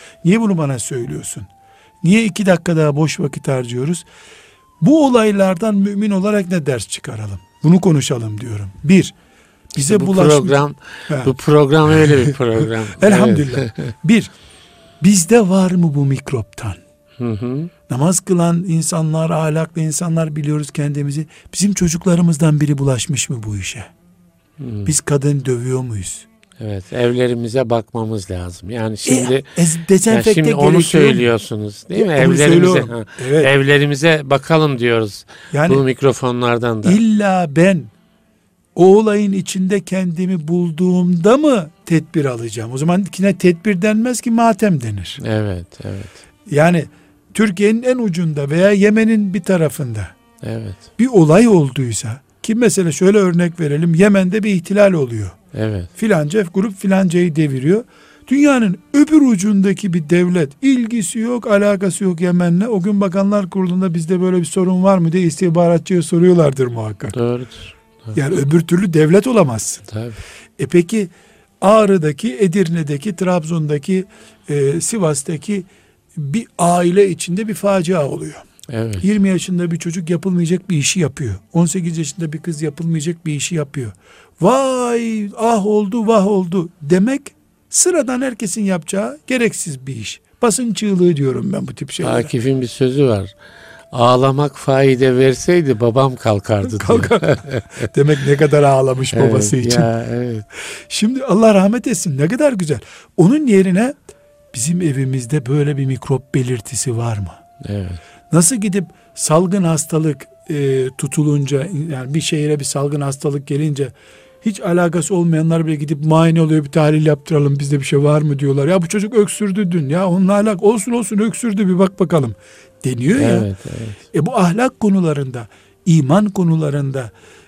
Niye bunu bana söylüyorsun? Niye iki dakika daha boş vakit harcıyoruz? Bu olaylardan mümin olarak ne ders çıkaralım? Bunu konuşalım diyorum. Bir, bize bu bulaşmış. program Ha. bu program öyle bir program. Elhamdülillah. Bir, bizde var mı bu mikroptan? Hı hı. Namaz kılan insanlar, ahlaklı insanlar biliyoruz kendimizi. Bizim çocuklarımızdan biri bulaşmış mı bu işe? Hı. Biz kadın dövüyor muyuz? Evet, evlerimize bakmamız lazım. Yani şimdi e, ez- yani şimdi onu söylüyorsunuz, değil mi? Onu Evlerimize ha. Evet. evlerimize bakalım diyoruz. Yani bu mikrofonlardan da. illa ben o olayın içinde kendimi bulduğumda mı tedbir alacağım? O zaman yine tedbir denmez ki matem denir. Evet, evet. Yani Türkiye'nin en ucunda veya Yemen'in bir tarafında Evet. bir olay olduysa ki mesela şöyle örnek verelim Yemen'de bir ihtilal oluyor. Evet. Filanca grup filancayı deviriyor. Dünyanın öbür ucundaki bir devlet ilgisi yok, alakası yok Yemen'le. O gün Bakanlar Kurulu'nda bizde böyle bir sorun var mı diye istihbaratçıya soruyorlardır muhakkak. Doğrudur. Yani öbür türlü devlet olamazsın. Tabii. E peki Ağrı'daki, Edirne'deki, Trabzon'daki, e, Sivas'taki bir aile içinde bir facia oluyor. Evet. 20 yaşında bir çocuk yapılmayacak bir işi yapıyor. 18 yaşında bir kız yapılmayacak bir işi yapıyor. Vay ah oldu vah oldu demek sıradan herkesin yapacağı gereksiz bir iş. Basın çığlığı diyorum ben bu tip şeylere. Akif'in bir sözü var. Ağlamak faide verseydi babam kalkardı. Kalkar. Demek ne kadar ağlamış Evet, babası için. Ya, evet. Şimdi Allah rahmet etsin ne kadar güzel. Onun yerine bizim evimizde böyle bir mikrop belirtisi var mı? Evet. Nasıl gidip salgın hastalık e, tutulunca yani bir şehire bir salgın hastalık gelince hiç alakası olmayanlar bile gidip muayene oluyor bir tahlil yaptıralım bizde bir şey var mı diyorlar. Ya bu çocuk öksürdü dün ya onunla alak olsun olsun öksürdü bir bak bakalım deniyor ya. Evet, evet. E bu ahlak konularında, iman konularında